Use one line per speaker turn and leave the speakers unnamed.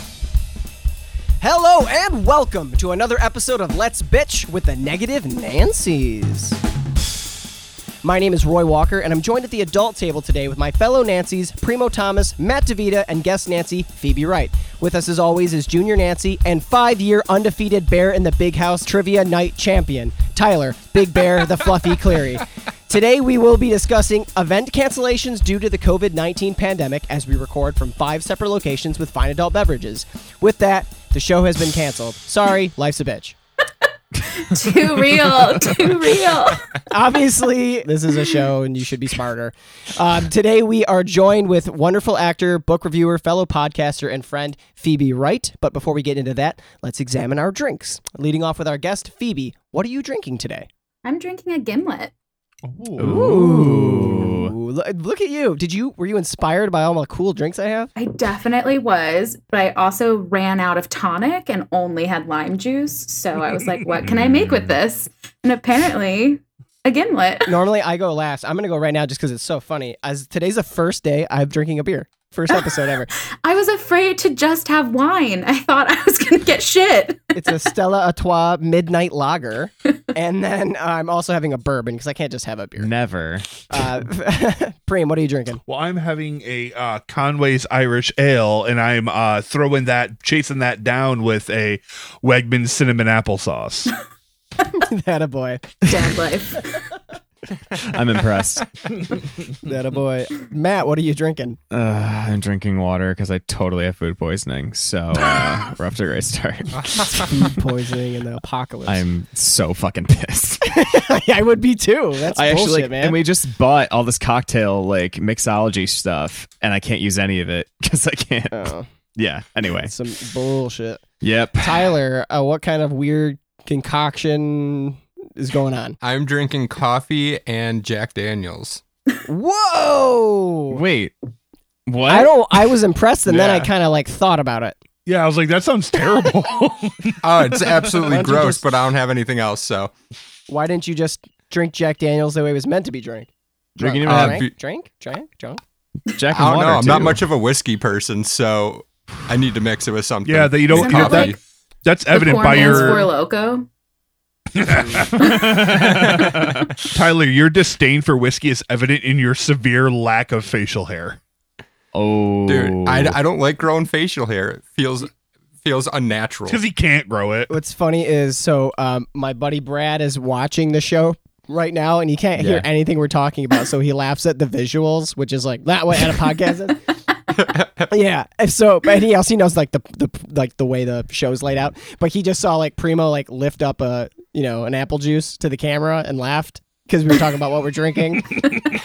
Hello and welcome to another episode of Let's Bitch with the Negative Nancy's. My name is Roy Walker, and I'm joined at the adult table today with my fellow Nancy's, Primo Thomas, Matt DeVita, and guest Nancy, Phoebe Wright. With us, as always, is junior Nancy and five year undefeated Bear in the Big House Trivia Night champion, Tyler, Big Bear, the Fluffy Cleary. Today, we will be discussing event cancellations due to the COVID 19 pandemic as we record from five separate locations with fine adult beverages. With that, the show has been canceled. Sorry, life's a bitch.
Too real, too real.
obviously this is a show and you should be smarter um, today we are joined with wonderful actor book reviewer fellow podcaster and friend phoebe wright but before we get into that let's examine our drinks leading off with our guest phoebe what are you drinking today
I'm drinking a gimlet.
Ooh.
Ooh, lo- look at you did you were you inspired by all the cool drinks i have
I definitely was, but I also ran out of tonic and only had lime juice. So I was like, what can I make with this? And apparently, a gimlet.
normally i go last i'm gonna go right now just because it's so funny as today's the first day i'm drinking a beer first episode ever
I was afraid to just have wine. I thought I was going to get shit.
it's a Stella Artois Midnight Lager, and then I'm also having a bourbon because I can't just have a beer.
Never.
Uh, Preem, what are you drinking?
Well, I'm having a uh, Conway's Irish Ale, and I'm uh, throwing that, chasing that down with a Wegmans cinnamon applesauce.
that a boy.
Dad life.
I'm impressed.
That a boy. Matt, what are you drinking?
Uh, I'm drinking water because I totally have food poisoning. So uh, we're off to a great start.
Food poisoning and the apocalypse.
I'm so fucking pissed.
I would be too. That's
I
bullshit,
actually,
man.
and we just bought all this cocktail like mixology stuff, and I can't use any of it because I can't.
oh,
Yeah. Anyway.
some bullshit.
Yep.
Tyler, uh, what kind of weird concoction is going on?
I'm drinking coffee and Jack Daniels.
Whoa!
Wait. What?
I don't. I was impressed, and then I
Yeah.
kind of like thought about it.
yeah, I was like, that sounds terrible.
Oh, it's
Why
absolutely
don't you
gross,
just-
but I don't have anything else. So,
Why didn't you just drink Jack Daniels the way it was meant to be drank?
Drinking
Drunk.
it
Uh,
with
drink, drink, drink, drunk.
Jack and
I don't
water,
know. I'm not
too.
much of a whiskey person, so I need to mix it with something.
yeah, that you don't
And
Sounds
you know,
coffee.
that. That's
the
evident
poor
by
man's
your
Four Loko.
Tyler. Your disdain for whiskey is evident in your severe lack of facial hair.
Oh,
Dude, I, I don't like growing facial hair. It feels feels unnatural.
Because he can't grow it.
What's funny is so um, my buddy Brad is watching the show right now and he can't hear
Yeah.
anything we're talking about, so he laughs at the visuals, which is like that way at a podcast. is." yeah. And so and he also knows like the the like the way the show's laid out, but he just saw like Primo like lift up a you know an apple juice to the camera and laughed. Because we were talking about what we're drinking.